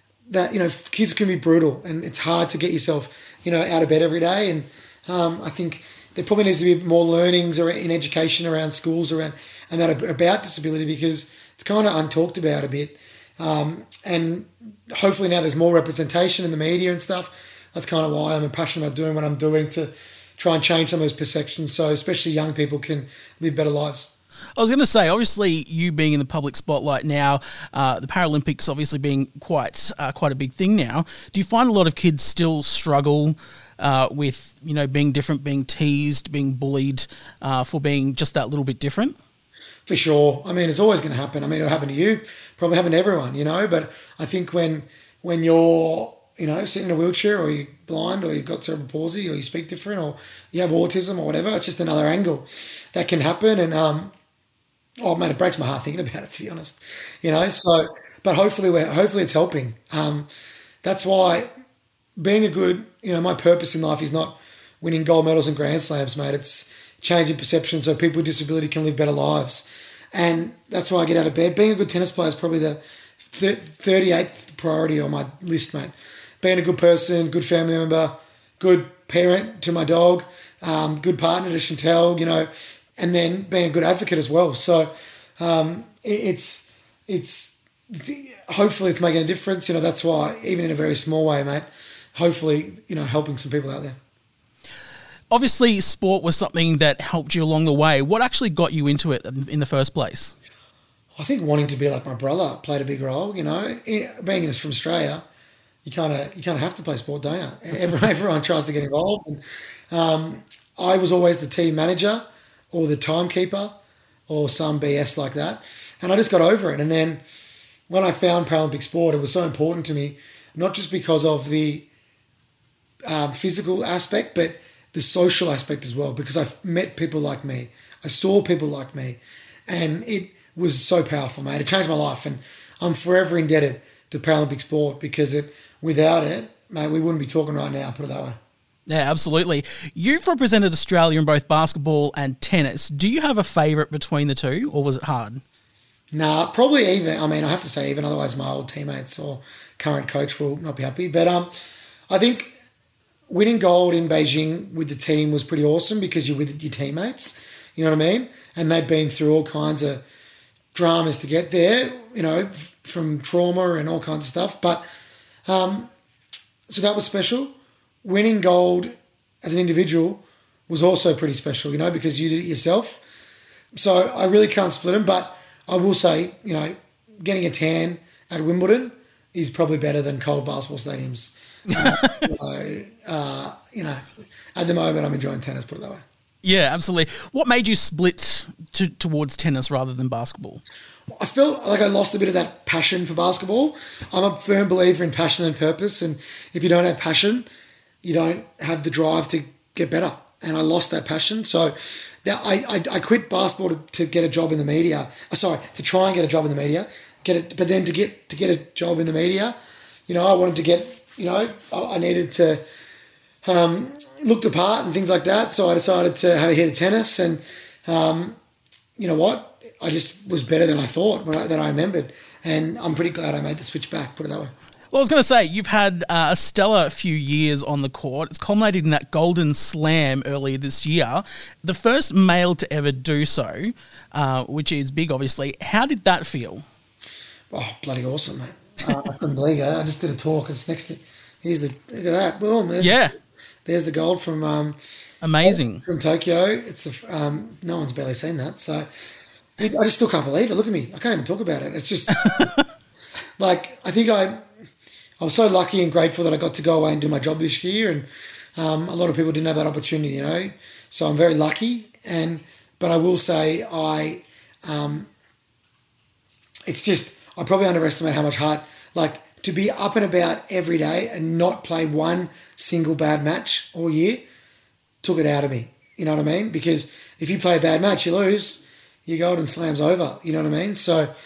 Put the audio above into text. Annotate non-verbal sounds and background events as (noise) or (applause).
that you know kids can be brutal and it's hard to get yourself you know out of bed every day and um, I think there probably needs to be more learnings in education around schools around and that about disability because it's kind of untalked about a bit um, and hopefully now there's more representation in the media and stuff that's kind of why I'm passionate about doing what I'm doing to try and change some of those perceptions so especially young people can live better lives I was going to say, obviously, you being in the public spotlight now, uh, the Paralympics obviously being quite uh, quite a big thing now. Do you find a lot of kids still struggle uh, with you know being different, being teased, being bullied uh, for being just that little bit different? For sure. I mean, it's always going to happen. I mean, it'll happen to you, probably happen to everyone, you know. But I think when when you're, you know, sitting in a wheelchair or you're blind or you've got cerebral palsy or you speak different or you have autism or whatever, it's just another angle that can happen. And um, oh man, it breaks my heart thinking about it to be honest. You know, so but hopefully we're hopefully it's helping. Um, that's why being a good, you know, my purpose in life is not winning gold medals and grand slams, mate. It's changing perception so people with disability can live better lives. And that's why I get out of bed. Being a good tennis player is probably the thir- 38th priority on my list, mate. Being a good person, good family member, good parent to my dog, um, good partner to Chantel, you know, and then being a good advocate as well. So um, it, it's it's hopefully it's making a difference. You know, that's why even in a very small way, mate. Hopefully, you know, helping some people out there. Obviously, sport was something that helped you along the way. What actually got you into it in the first place? I think wanting to be like my brother played a big role. You know, being from Australia, you kind of you kind of have to play sport, don't you? Everyone, (laughs) everyone tries to get involved. And, um, I was always the team manager or the timekeeper or some BS like that, and I just got over it. And then when I found Paralympic sport, it was so important to me, not just because of the um, physical aspect, but the social aspect as well. Because I've met people like me, I saw people like me, and it was so powerful, mate. It changed my life, and I'm forever indebted to Paralympic sport because it without it, mate, we wouldn't be talking right now. Put it that way. Yeah, absolutely. You've represented Australia in both basketball and tennis. Do you have a favourite between the two, or was it hard? Nah, probably even. I mean, I have to say even. Otherwise, my old teammates or current coach will not be happy. But um, I think winning gold in Beijing with the team was pretty awesome because you're with your teammates. You know what I mean? And they'd been through all kinds of dramas to get there. You know, from trauma and all kinds of stuff. But um, so that was special. Winning gold as an individual was also pretty special. You know, because you did it yourself. So I really can't split them, but I will say, you know, getting a tan at Wimbledon is probably better than cold basketball stadiums. Uh, (laughs) so, uh, you know, at the moment, I'm enjoying tennis. Put it that way. Yeah, absolutely. What made you split to, towards tennis rather than basketball? I felt like I lost a bit of that passion for basketball. I'm a firm believer in passion and purpose, and if you don't have passion, you don't have the drive to get better. And I lost that passion, so that I, I, I quit basketball to, to, get a job in the media. Uh, sorry, to try and get a job in the media. Get it, but then to get to get a job in the media, you know, I wanted to get, you know, I, needed to um, look the part and things like that. So I decided to have a hit of tennis, and um, you know what, I just was better than I thought, than I remembered, and I'm pretty glad I made the switch back. Put it that way. Well, I was going to say, you've had uh, a stellar few years on the court. It's culminated in that Golden Slam earlier this year, the first male to ever do so, uh, which is big, obviously. How did that feel? Oh, bloody awesome, mate. uh, I couldn't believe it. I just did a talk. It's next to, here's the, look at that. Boom. There's, yeah. There's the gold from, um, amazing. From Tokyo. It's the, um, no one's barely seen that. So I just still can't believe it. Look at me. I can't even talk about it. It's just, (laughs) like, I think I, I was so lucky and grateful that I got to go away and do my job this year, and um, a lot of people didn't have that opportunity, you know. So I'm very lucky, and but I will say I, um, it's just I probably underestimate how much heart like to be up and about every day and not play one single bad match all year took it out of me. You know what I mean? Because if you play a bad match, you lose, your golden slam's over. You know what I mean? So,